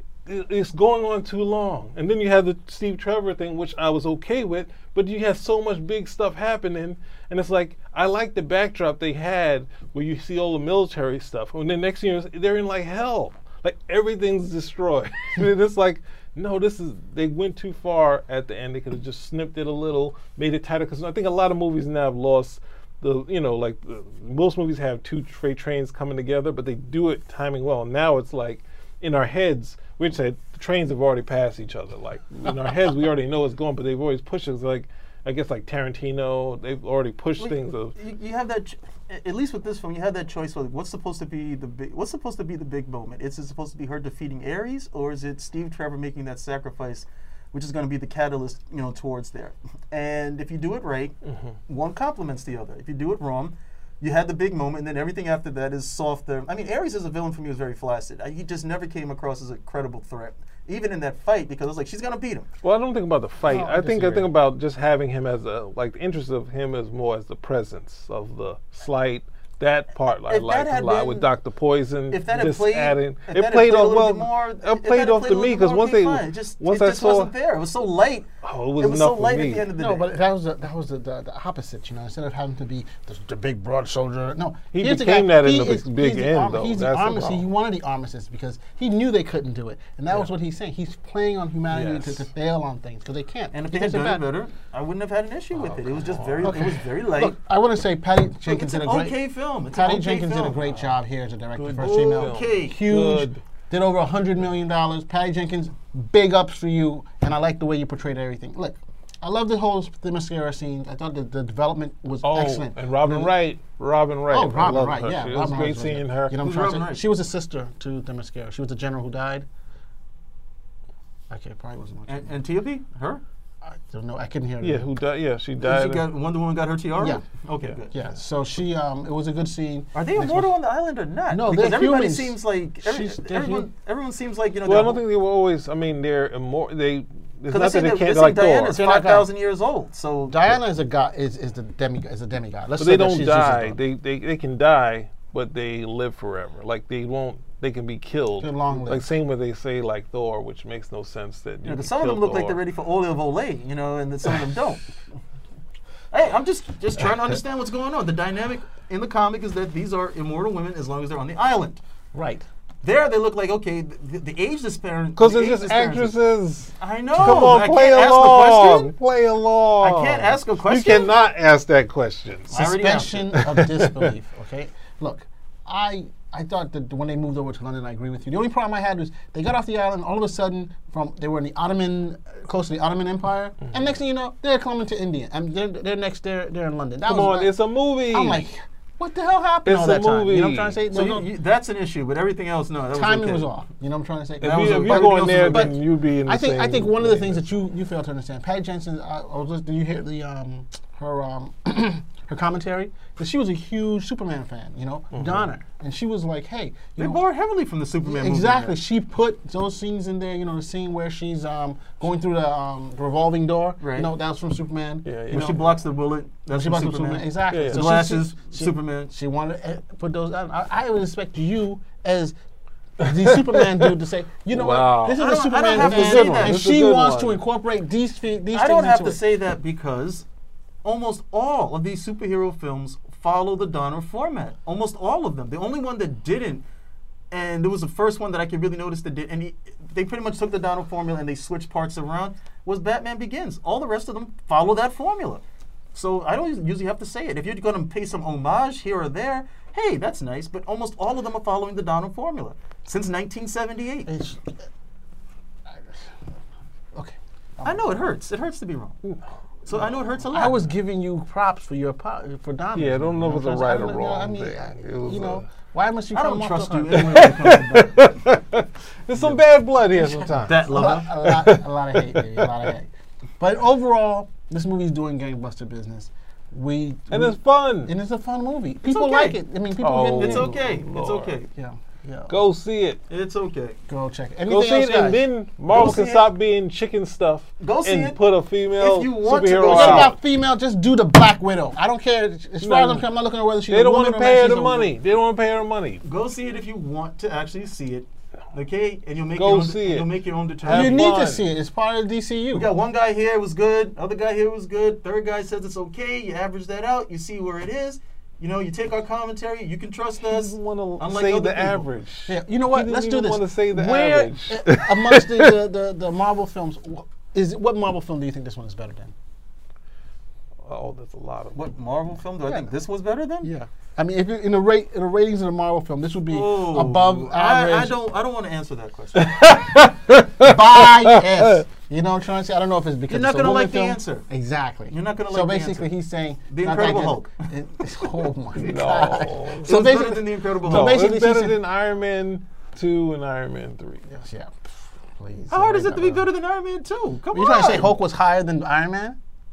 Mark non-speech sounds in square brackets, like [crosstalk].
it- it's going on too long. And then you have the Steve Trevor thing, which I was okay with, but you had so much big stuff happening, and it's like I like the backdrop they had where you see all the military stuff, and then next year they're in like hell, like everything's destroyed. [laughs] and it's like. No, this is they went too far at the end. They could have just snipped it a little, made it tighter. Because I think a lot of movies now have lost the you know like the, most movies have two tra- trains coming together, but they do it timing well. Now it's like in our heads, we said the trains have already passed each other. Like in our heads, we already know it's going, but they've always pushed us. Like I guess like Tarantino, they've already pushed things. Of, You, you have that. Ch- a- at least with this film, you have that choice. Of what's supposed to be the big? What's supposed to be the big moment? Is it supposed to be her defeating Ares, or is it Steve Trevor making that sacrifice, which is going to be the catalyst, you know, towards there? And if you do it right, one complements the other. If you do it wrong, you had the big moment, and then everything after that is softer. I mean, Ares as a villain for me was very flaccid. I, he just never came across as a credible threat, even in that fight, because I was like, she's going to beat him. well, I don't think about the fight. No, I I think I disagree. think about just having him as a like the interest of him is more as the presence of the slight. That part I If that liked a had lot been- with Dr. Poison. if that had just played, adding, if it that had played a off little well. bit more, if it that played had off played to a little me bit because more, once it'd they be fine. It just, once it I just saw wasn't there. It was so light. Oh, it was it was enough so for light me. at the end of the No, day. but that was the, that was the, the, the opposite, you know. Instead of having to be the, the big broad soldier, no, He here's became the guy, that in he the is- big he's the end, arm- though. He's the That's the armistice. He problem. wanted the armistice because he knew they couldn't do it, and that was what he's saying. He's playing on humanity Yes. to, to fail on things because they can't. and if they Because had done they're it bad. Oh, better, I wouldn't have had an issue with it. It was just very, it was very light. Look, I want to say Patty Look, Jenkins it's did an a great. okay film. It's an Patty okay Jenkins film. did a great job here as a director, Good first female. Okay. Huge. Good. Did over hundred million dollars. Patty Jenkins, big ups for you, and I like the way you portrayed everything. Look, I love the whole sp- the mascara scenes. I thought the, the development was Oh, excellent. and Robin Wright. Robin Wright. Oh, I Robin love Wright, her. yeah. She- it Robin was Wright great really seeing good. her. You know, Who's what I'm trying Robin to Wright? say? She was a sister to the mascara. She was the general who died. Okay, probably wasn't watching. And, and T.O.P. Her? I don't know. I couldn't hear yeah, you. who died? Yeah, she She died. got Wonder Woman got her tiara. Yeah. Okay. Good. Yeah. So she, um, it was a good scene. Are they Next immortal one. on the island or not? No, because they're everybody humans. seems like every, She's- they're everyone. hum- Everyone seems like you know. well, I they're- don't think they were always. I mean, they're immortal. They. It's not Because I that think they that can't. this They're like Diana Thor. is They're not five thousand years old. So Diana is a god. Is, is the demigod. Is a demigod. Let's But say they that don't she's just a die. god. They, they they can die, but they live forever. Like they won't. They can be killed. They're long-lived. Like same way they say like Thor, which makes no sense. That you You know, can 'cause some of kill them look like Thor. they're ready for Ole of Ole, you know, and then some of [laughs] them don't. hey, I'm just just trying to understand what's going on. The dynamic in the comic is that these are immortal women as long as they're on the island. Right. There, they look like okay. The, the age disparity. Because they're just actresses. I know. Come but I on, play can't Ask the along. question. Play along. I can't ask a You question? cannot ask that question. I already asked suspension [laughs] of disbelief. Okay, look, I I thought that when they moved over to London, I agree with you. The only problem I had was they got off the island all of a sudden from they were in the Ottoman, uh, close to the Ottoman Empire, and next thing you know, they're coming to India, and they're they're next they're they're in London. That Come was on, my- it's a movie. I'm like, what the hell happened It's all a that time? You know what I'm movie. trying to say? So No, you, no, you, that's an issue, but everything else, no, that timing was okay. was off. You know what I'm trying to say? If, was you, a- if but you're it going was a there, good- then you'd be in the I think I same think one of the things place. that you you fail to understand, Patty Jensen. I, I was listening. Did you hear the um her um [clears throat] her commentary? That she was a huge Superman fan. You know, Mm-hmm. Donna, and she was like, "Hey, you They know, borrowed heavily from the Superman movie. exactly." She put those scenes in there. You know, the scene where she's um going through the um the revolving door. Right. You know, that was from Superman. Yeah, yeah. You When When know, she blocks the bullet, that's she from bought Superman. Superman. Exactly. Yeah, yeah. she- she- Glasses, she- Superman. She wanted to uh, put those on. I, I would expect you as the [laughs] Superman dude to say, you know Wow. what, this is I a don't- I Superman don't have to fan, say that. and This is a she good wants to one. incorporate these fe- these I things don't have into to it. say that because almost all of these superhero films follow the Donner format. Almost all of them. The only one that didn't, and it was the first one that I could really notice that did, and he, they pretty much took the Donner formula and they switched parts around, was Batman Begins. All the rest of them follow that formula. So I don't usually have to say it. If you're going to pay some homage here or there, hey, that's nice, but almost all of them are following the Donner formula since 1978. It's- okay. I know it hurts. It hurts to be wrong. So I know it hurts a lot. um, I was giving you props for your po- for Donald. Yeah, I don't know if it's a Because right don't or know, I wrong mean, thing. I- It was you know, a- why must you? I come don't off trust the you hook? [laughs] anyway. when it [laughs] comes to that. There's some bad blood here sometimes. that a lot, lover. a lot, a lot of hate, baby, a lot of hate. But overall, this movie's doing gangbuster business. We and we- it's fun. and it's a fun movie. People okay. like it. I mean, people. Oh, get It's in. okay. It's Lord. okay. Yeah, yeah. Go, Go see it. It's okay. go check. it. Go Anything see else, it, guys? and then Marvel Go can see it. stop being chicken stuff. Go see and it. put a female If you want to superhero go Forget Wow. out. about female. Just do the Black Widow. I don't care. As far as I'm concerned, I'm not looking at whether she's. They a don't woman want to or not, pay her she's the a money. They don't want to pay her money. Go see it if you want to actually see it. Okay, and you'll make Go your own, see it. You'll make your own Have You determination. need fun. to see it. It's part of DCU. We got one guy here was good. Other guy here was good. Third guy says it's okay. You average that out. You see where it is. You know, you take our commentary. You can trust us. doesn't want to Unlike say other the people. average. Yeah, you know what? didn't Let's do even this. wanna say the Where, average. uh, amongst the, the, the, the Marvel films, wh- is what Marvel film do you think this one is better than? Oh, that's a lot of. What Marvel film do I think this was better than? Yeah, I mean, if you in the rate in the ratings of the Marvel film, this would be Oh, above average. I, I don't. I don't want to answer [laughs] that question. [laughs] by S. You know what I'm trying to say? I don't know if it's because You're not it's a gonna woman like the film. answer. Exactly. You're not gonna So like the basically, answer. he's saying The not that Incredible good. It- [laughs] oh my [laughs] No. god. So it was better than the Incredible No, Hulk. basically it's she's better saying- than Iron Man two and Iron Man three. yeah. Please. How hard is it somebody to be better. better than Iron Man 2? Come You on. trying to say Hulk was higher than Iron Man?